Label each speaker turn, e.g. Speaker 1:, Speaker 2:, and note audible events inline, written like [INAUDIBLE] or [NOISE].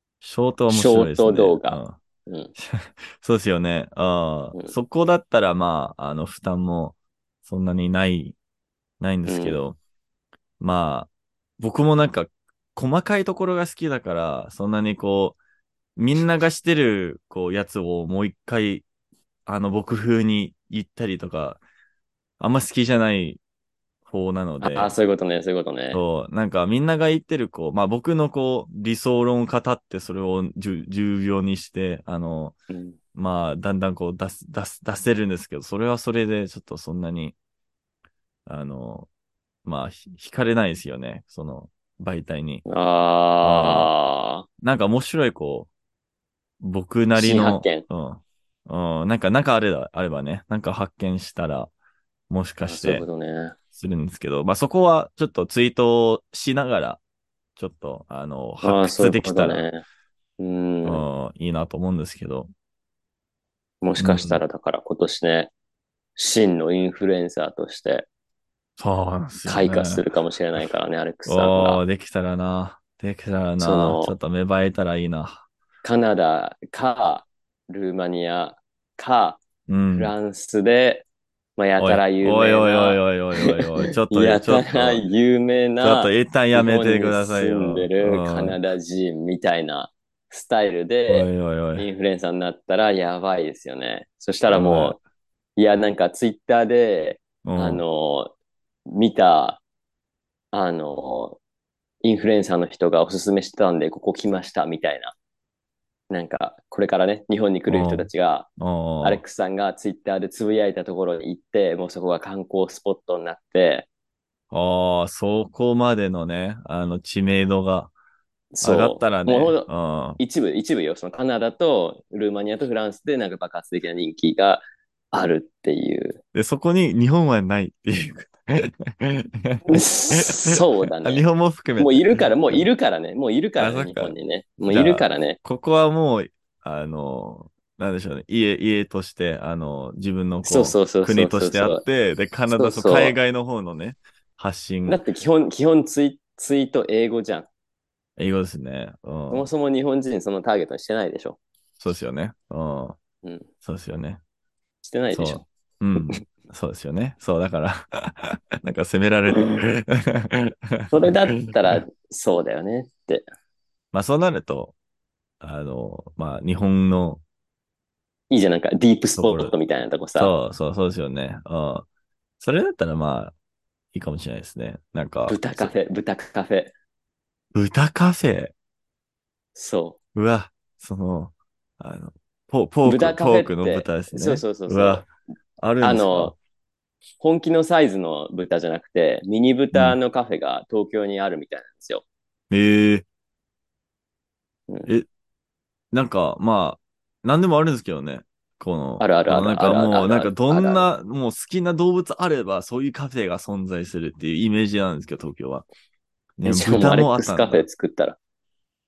Speaker 1: ショートは面白いですね。
Speaker 2: ショート動画
Speaker 1: うん
Speaker 2: うん。
Speaker 1: [LAUGHS] そうですよね。ああ、
Speaker 2: うん
Speaker 1: そこだったら、まあ、あの、負担もそんなにない、ないんですけど、まあ、僕もなんか、細かいところが好きだから、そんなにこう、みんながしてる、こう、やつをもう一回、あの、僕風に言ったりとか、あんま好きじゃない方なので、
Speaker 2: ああ、そういうことね、そういうことね。
Speaker 1: そう、なんかみんなが言ってる、こう、まあ僕のこう、理想論語って、それを重重要にして、あの、
Speaker 2: うん
Speaker 1: まあ、だんだんこう出す、出す、出せるんですけど、それはそれでちょっとそんなに、あの、まあ、ひ惹かれないですよね。その媒体に。
Speaker 2: ああ、
Speaker 1: なんか面白い、こう、僕なり
Speaker 2: 新
Speaker 1: の
Speaker 2: 発、見
Speaker 1: うん。うん、なんか、なんかあれだ、あればね、なんか発見したら、もしかし
Speaker 2: そういう
Speaker 1: て
Speaker 2: ことね。
Speaker 1: するんですけど、まあそこはちょっとツイートをしながら、ちょっと、あの、
Speaker 2: ああ、
Speaker 1: 発
Speaker 2: そう
Speaker 1: 掘
Speaker 2: いう
Speaker 1: で
Speaker 2: こ
Speaker 1: き
Speaker 2: と
Speaker 1: たら、
Speaker 2: ね。うん。
Speaker 1: うん、いいなと思うんですけど、
Speaker 2: もしかしたら、だから今年ね、真のインフルエンサーとして
Speaker 1: そうなんですよ、ね。
Speaker 2: 開花するかもしれないからね、アレックスさん
Speaker 1: お
Speaker 2: が。
Speaker 1: ー、できたらな。できたらな。ち
Speaker 2: その
Speaker 1: ょっと芽生えたらいいな。
Speaker 2: カナダか、ルーマニアか、
Speaker 1: うん。
Speaker 2: フランスで、まあ、やたら有名な。
Speaker 1: おいおいおいおいおいおいおい。ちょっと、
Speaker 2: や
Speaker 1: ちょ
Speaker 2: た
Speaker 1: っと、ち
Speaker 2: ら有名
Speaker 1: ょっ
Speaker 2: な、
Speaker 1: と一旦やめてください
Speaker 2: 日
Speaker 1: よ。
Speaker 2: 本に住んでる
Speaker 1: うん
Speaker 2: カナダ人みたいなスタイ
Speaker 1: お
Speaker 2: ル
Speaker 1: い
Speaker 2: で、
Speaker 1: おいお
Speaker 2: イ
Speaker 1: い。
Speaker 2: ンフルエンサーになったらやばいですよね。そしたらもう、いや、なんかツイッターで、
Speaker 1: うん
Speaker 2: あの、見た、あの、インフルエンサーの人がおすすめしてたんで、ここ来ました、みたいな。なんか、これからね、日本に来る人たちが、
Speaker 1: おー
Speaker 2: アレックスさんがツイッターでつぶやいたところに行って、もうそこが観光スポットになって、
Speaker 1: ああ、そこまでのね、あの、知名度が
Speaker 2: そう
Speaker 1: 上がったらね。
Speaker 2: もうほんと
Speaker 1: う
Speaker 2: 一部、一部よ、そのカナダとルーマニアとフランスでなんか爆発的な人気があるっていう。
Speaker 1: ん。で、そこに日本はないっていう。
Speaker 2: そうだ
Speaker 1: あ日
Speaker 2: ね。
Speaker 1: 本も含めて。
Speaker 2: もういるから、もういるからね。もういるから
Speaker 1: あそ
Speaker 2: ね、
Speaker 1: っ
Speaker 2: 日
Speaker 1: か
Speaker 2: 本にね。もういるからね。
Speaker 1: ここはもう、あの、なんでしょうね。家、家として、あの、自分のこう
Speaker 2: そうそうそうそうそう。
Speaker 1: 国としてあって、で、カナダと
Speaker 2: そうそう
Speaker 1: 海外の方のね、発信
Speaker 2: だ、って基本、基本ツイツイート英語じゃん。
Speaker 1: 英語ですね。う
Speaker 2: そも
Speaker 1: ん。
Speaker 2: そも日本人そのターゲットにしてないでしょ。
Speaker 1: そうですよね。うん。
Speaker 2: うん。
Speaker 1: そうですよね。
Speaker 2: してないでし
Speaker 1: そ
Speaker 2: ょ。
Speaker 1: う。
Speaker 2: [LAUGHS]
Speaker 1: うん。そうですよね。そう、だから、 [LAUGHS] なんか責められ
Speaker 2: [LAUGHS]
Speaker 1: る。
Speaker 2: それだったら、そうだよねって。
Speaker 1: まあ、そうなると、あの、まあ、日本の、
Speaker 2: いいじゃん、なんかディープスポットみたいなとこさ、
Speaker 1: そう、そう、そうですよね。うん。それだったら、まあ、いいかもしれないですね。なんか、
Speaker 2: 豚カフェ、豚カフェ。
Speaker 1: 豚カフェ。
Speaker 2: そう
Speaker 1: わ、その、あの、ポポー
Speaker 2: 豚
Speaker 1: ク、
Speaker 2: カ
Speaker 1: ポ
Speaker 2: フェ
Speaker 1: ー
Speaker 2: って
Speaker 1: クの豚です
Speaker 2: う。
Speaker 1: ね。
Speaker 2: そうそうそうそう
Speaker 1: わ
Speaker 2: う。、
Speaker 1: あるんですか
Speaker 2: あの、本気のサイズの豚じゃなくて、ミニ豚のカフェが東京にあるみたいなんですよ。
Speaker 1: ええ
Speaker 2: うん
Speaker 1: え、なんか、まあ、なんでもあるんですけどね。この、
Speaker 2: あるあるある
Speaker 1: なんか
Speaker 2: あるあるあるあ
Speaker 1: もう、
Speaker 2: る
Speaker 1: なんかどんな、もう好きな動物あれば、そういうカフェが存在するっていうイメージなんですけど、東京は。ね、
Speaker 2: じゃあもうアレック
Speaker 1: ん
Speaker 2: ス
Speaker 1: だ
Speaker 2: カフェ作ったら。